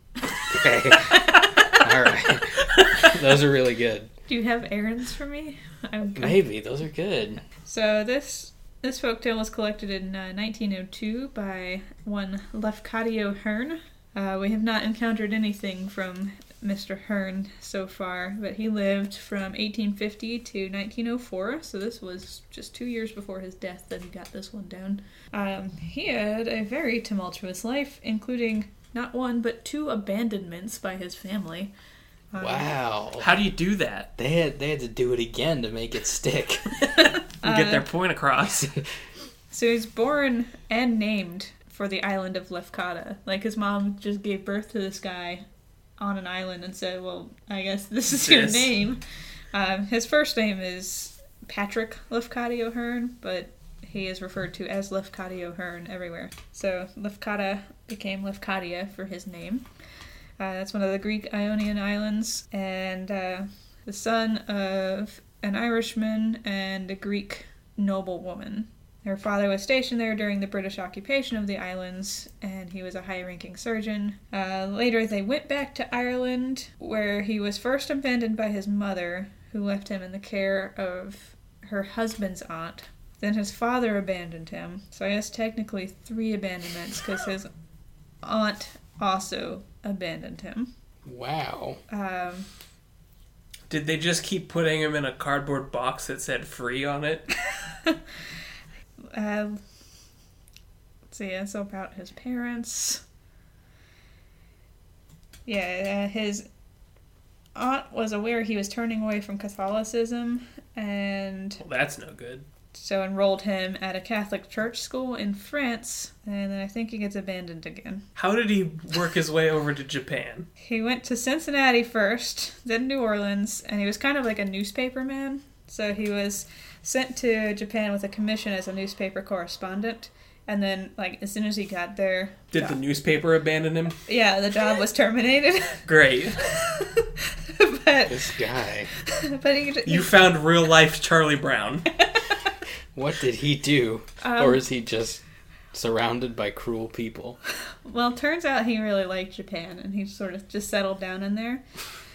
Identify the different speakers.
Speaker 1: Okay. All right. Those are really good.
Speaker 2: Do you have errands for me? I'm
Speaker 1: Maybe those are good.
Speaker 2: So this This folktale was collected in uh, 1902 by one Lefcadio Hearn. Uh, we have not encountered anything from Mr. Hearn so far, but he lived from 1850 to 1904, so this was just two years before his death that he got this one down. Um, he had a very tumultuous life, including not one but two abandonments by his family. Um,
Speaker 1: Wow.
Speaker 3: How do you do that?
Speaker 1: They had they had to do it again to make it stick.
Speaker 3: And get their point across.
Speaker 2: So he's born and named for the island of Lefkada. Like his mom just gave birth to this guy on an island and said, "Well, I guess this is your
Speaker 3: This.
Speaker 2: name." Um, his first name is Patrick Lefkada O'Hearn, but he is referred to as Lefkada O'Hearn everywhere. So Lefkada became Lefkadia for his name. Uh, that's one of the Greek Ionian islands, and uh, the son of an Irishman and a Greek noblewoman. Their father was stationed there during the British occupation of the islands, and he was a high ranking surgeon. Uh, later, they went back to Ireland, where he was first abandoned by his mother, who left him in the care of her husband's aunt. Then his father abandoned him, so I guess technically three abandonments, because his aunt also abandoned him.
Speaker 1: wow.
Speaker 2: Um,
Speaker 3: Did they just keep putting him in a cardboard box that said free on it?
Speaker 2: uh, let's see, it's about his parents. Yeah, uh, his aunt was aware he was turning away from Catholicism and
Speaker 3: Well, that's no good.
Speaker 2: so enrolled him at a Catholic church school in France, and then I think he gets abandoned again.
Speaker 3: How did he work his way over to Japan?
Speaker 2: He went to Cincinnati first, then New Orleans, and he was kind of like a newspaper man. So he was sent to Japan with a commission as a newspaper correspondent. And then, like, as soon as he got there,
Speaker 3: Did the newspaper abandon him?
Speaker 2: yeah, the job was terminated.
Speaker 3: Great.
Speaker 2: but
Speaker 1: This guy.
Speaker 2: but he,
Speaker 3: You found real life Charlie Brown.
Speaker 1: What did he do?
Speaker 2: Um,
Speaker 1: or is he just surrounded by cruel people?
Speaker 2: well, turns out he really liked Japan, and he sort of just settled down in there.